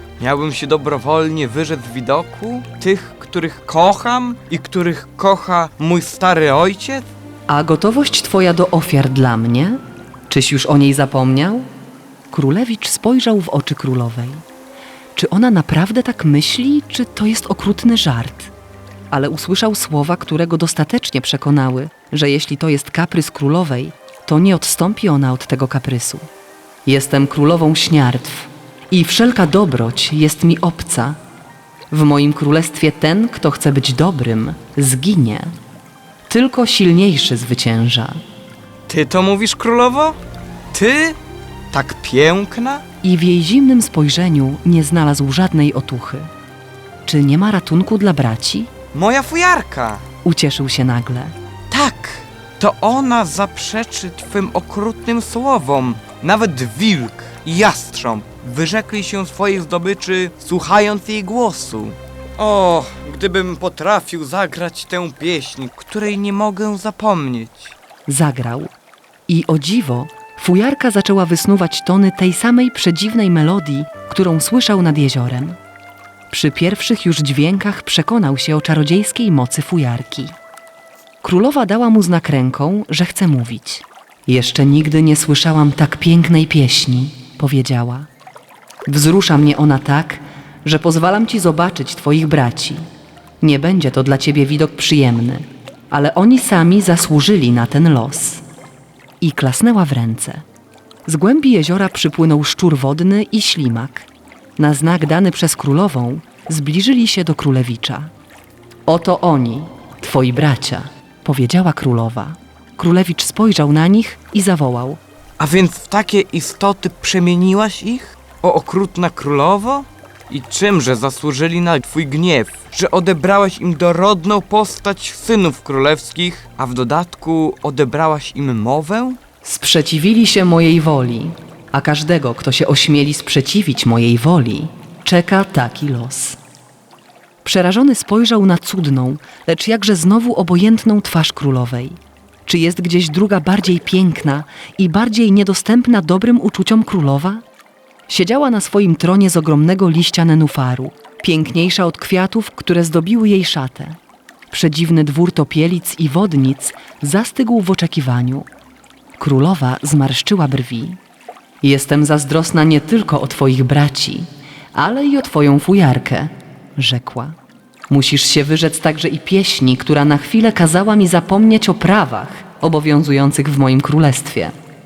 Miałbym się dobrowolnie wyrzec widoku tych, których kocham i których kocha mój stary ojciec? A gotowość twoja do ofiar dla mnie? Czyś już o niej zapomniał? Królewicz spojrzał w oczy królowej. Czy ona naprawdę tak myśli, czy to jest okrutny żart? Ale usłyszał słowa, które go dostatecznie przekonały, że jeśli to jest kaprys królowej, to nie odstąpi ona od tego kaprysu. Jestem królową śniardw i wszelka dobroć jest mi obca. W moim królestwie ten, kto chce być dobrym, zginie. Tylko silniejszy zwycięża. Ty to mówisz, królowo? Ty? Tak piękna? I w jej zimnym spojrzeniu nie znalazł żadnej otuchy. Czy nie ma ratunku dla braci? Moja fujarka! Ucieszył się nagle. Tak, To ona zaprzeczy twym okrutnym słowom. Nawet wilk jastrząb wyrzekli się swojej zdobyczy, słuchając jej głosu. O, gdybym potrafił zagrać tę pieśń, której nie mogę zapomnieć. Zagrał. I o dziwo, fujarka zaczęła wysnuwać tony tej samej przedziwnej melodii, którą słyszał nad jeziorem. Przy pierwszych już dźwiękach przekonał się o czarodziejskiej mocy fujarki. Królowa dała mu znak ręką, że chce mówić. Jeszcze nigdy nie słyszałam tak pięknej pieśni, powiedziała. Wzrusza mnie ona tak, że pozwalam ci zobaczyć twoich braci. Nie będzie to dla ciebie widok przyjemny, ale oni sami zasłużyli na ten los. I klasnęła w ręce. Z głębi jeziora przypłynął szczur wodny i ślimak. Na znak dany przez królową zbliżyli się do królewicza. Oto oni, twoi bracia, powiedziała królowa. Królewicz spojrzał na nich i zawołał. A więc w takie istoty przemieniłaś ich? O okrutna królowo? I czymże zasłużyli na twój gniew, że odebrałaś im dorodną postać synów królewskich, a w dodatku odebrałaś im mowę? Sprzeciwili się mojej woli, a każdego, kto się ośmieli sprzeciwić mojej woli, czeka taki los. Przerażony spojrzał na cudną, lecz jakże znowu obojętną twarz królowej. Czy jest gdzieś druga bardziej piękna i bardziej niedostępna dobrym uczuciom królowa? Siedziała na swoim tronie z ogromnego liścia nenufaru, piękniejsza od kwiatów, które zdobiły jej szatę. Przedziwny dwór topielic i wodnic zastygł w oczekiwaniu. Królowa zmarszczyła brwi. Jestem zazdrosna nie tylko o twoich braci, ale i o twoją fujarkę, rzekła. Musisz się wyrzec także i pieśni, która na chwilę kazała mi zapomnieć o prawach obowiązujących w moim królestwie.